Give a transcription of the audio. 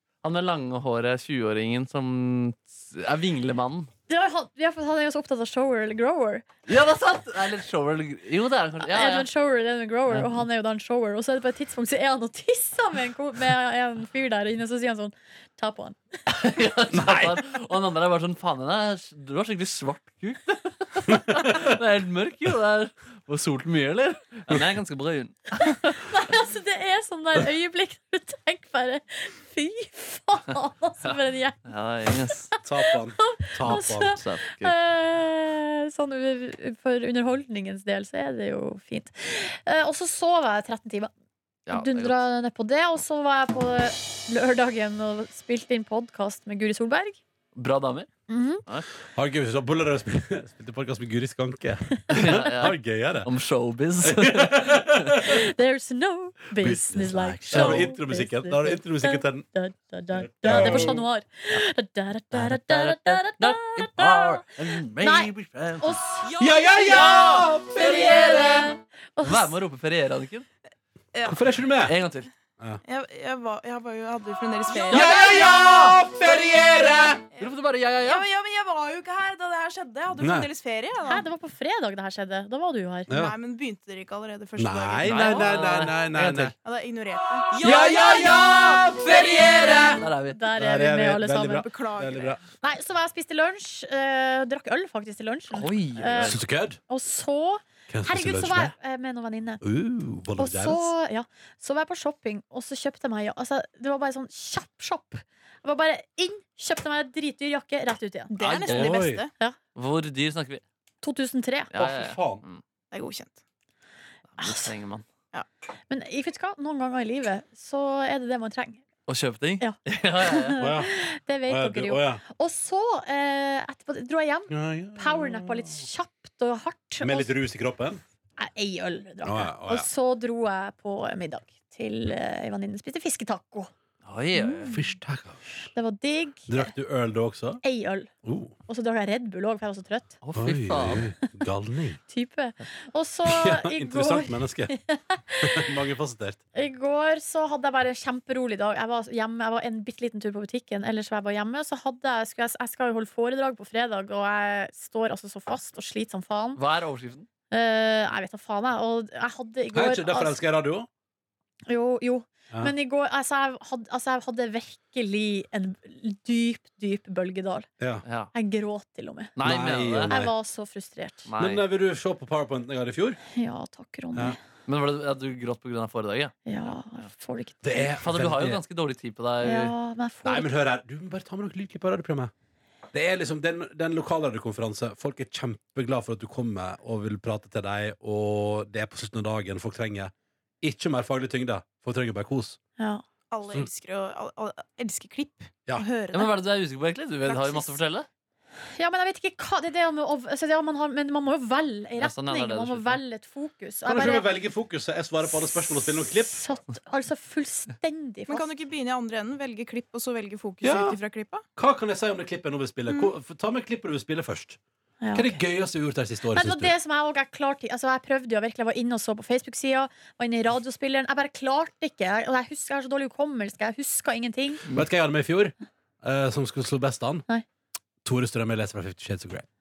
Han med lange håret, 20-åringen som er vinglemannen. Det var, han, ja, for han er jo så opptatt av shower eller grower. Ja, det er sant! Eller shower Jo, det er han kanskje. Ja, ja. Edmund shower eller Edmund grower, Ja. og han er jo da en shower. Og så er det på et tidspunkt så er han og tisser med en, ko- med en fyr der inne, og så sier han sånn Ta på han. Ja, sant. Og den andre er bare sånn Faen, den er- du har skikkelig svart kuk. Den er helt mørk, jo. Det er Var solen mye, eller? Ja, den er ganske brun. Altså, det er sånn der øyeblikk når du tenker bare Fy faen, altså, for en gjeng. Ja, yes. Ta på han. Ta på han. Altså, Svart kuk. eh, sånn u- for underholdningens del så er det jo fint. Eh, og så sov jeg 13 timer. Ja, det er Dundra godt. ned på det. Og så var jeg på lørdagen og spilte inn podkast med Guri Solberg. Bra damer. Mhm. Har gøy hvis du har boller og spil- spilte podkast med Guri Skanke. Ja, Har ja. gøyere. Om showbiz. There's no business like Da show har du intromusikken. Da har du intromusikken til den. Da, da, da, da. Det er for Chat Noir. Da, da, da, da, da, da, da, da, da, da. Nei. Og så Ja, ja, ja! feriere! Og Vær med å rope feriere, Anniken. Hvorfor er ikke du med? En gang til. Jeg, jeg, var, jeg, var jo, jeg hadde jo fremdeles Ja, ferie. ja, ja! Feriere! Rop det bare ja, ja, Ja, ja. men, ja, men jeg var jo ikke her da det her skjedde. Jeg hadde jo Nei. fremdeles ferie. jeg, Hæ, Da. det var på fredag det her skjedde. Da var du jo her. Ja. Nei, men begynte dere ikke allerede første Nei, dagen? nei, nei, nei, nei, nei, nei. Ja, da ignorerte jeg. Ja, ja, ja! Feriere! Der er vi. Der Der er vi er vi. med, alle Veldig sammen. bra. Beklager. Veldig bra. Nei, Så var jeg og spiste lunsj. eh, drakk øl, faktisk, til lunsjen. Oi. Eh, Syns du kødd? Og så Herregud, så var jeg eh, med noen venninne. Uh, Bolle Og så, ja, så var jeg på shopping, og så kjøpte jeg meg ja, altså, Det var bare sånn kjapp shop. Jeg var bare inn, kjøpte meg en dritdyr jakke, rett ut igjen. Det er nesten det Oi. beste. Hvor dyr snakker vi? 2003. Ja, ja, ja. faen. Mm. Det er godkjent. Det trenger man. Men jeg vet ikke hva, noen ganger i livet så er det det man trenger. Å kjøpe ting? Ja. ja, ja, ja. Å ja. Det vet Å ja, du- dere jo. å ja. Og så eh, etterpå dro jeg hjem, Ja, ja, ja. powernappa litt kjapt og hardt. Med og litt rus i kroppen? Nei, Ei øl drakk Å ja, jeg. å ja. Og så dro jeg på middag til eh, ei venninne. Spiste fisketaco. Oi, oi. Fish tacos. Det var digg. Drakk du øl da også? Ei øl. Oh. Og så drakk jeg Red Bull òg, for jeg var så trøtt. Å, Oi, fy faen. oi, galning. Type. Og så Ja, i går interessant menneske. Mangefasettert. I går så hadde jeg bare en kjemperolig dag. Jeg var hjemme, jeg var en bitte liten tur på butikken. Ellers var jeg bare hjemme. Så hadde jeg, skulle jeg, jeg skal jo holde foredrag på fredag, og jeg står altså så fast og sliter som faen. Hva er overskriften? Eh, jeg vet da faen, jeg. Og jeg hadde i Hei, går ikke derfor elsker jeg radio? Jo, jo. Ja. Men i går altså jeg, hadde, altså, jeg hadde virkelig en dyp, dyp bølgedal. Ja. Ja. Jeg gråt til og med. Nei, Nei, mener du det? nei. Jeg var så frustrert. Nei. Men eh, vil du se på powerpointen jeg hadde i fjor? Ja takk, Ronny. Ja. Men var det at du gråt pga. foredraget? Ja, får det ikke Det er Fader, du har jo veldig- ganske dårlig tid på deg. Ja, men jeg får Nei, det men hør her. Du må bare ta med noe lydklipp av radioprogrammet. Det er liksom den, den lokalradiokonferanse. Folk er kjempeglad for at du kommer og vil prate til deg, og det er på slutten av dagen folk trenger ikke mer faglig tyngde. Folk trenger bare kos. ikke. Ja. Alle elsker, å, alle, alle elsker klipp. Ja. Å høre Ja, men det. Hva er det du er usikker på, egentlig? Du vet, har jo masse å fortelle. Ja, men jeg vet ikke hva det er det om, å- altså, det er om man har, Men man må jo velge en Ja, sånn, ja, det er retning. det du Man må sier. velge et fokus. Kan du ikke velge fokuset? Jeg svarer på alle spørsmål og spiller noen klipp. satt altså fullstendig fast. Men kan du ikke begynne i andre enden? Velge klipp, og så velge fokus Ja. ut ifra klippa? Hva kan jeg si om det klippet jeg nå vil spille? Hvor- Ta med klippet du vil spille først. Mm. ja, Hva er ok. det gøyeste du har gjort det siste Men året? det var synes du? det som jeg også er klart i. Altså, jeg prøvde jo virkelig. Jeg var inne og så på Facebook-sida, var inne i radiospilleren. Jeg bare klarte ikke. Jeg, og jeg, husker, jeg har så dårlig hukommelse. Jeg husker ingenting. Vet du hva jeg hadde med i fjor? eh, som skulle slå best an? Nei. Tore Strømme leser fra Fifty Shades of Grey.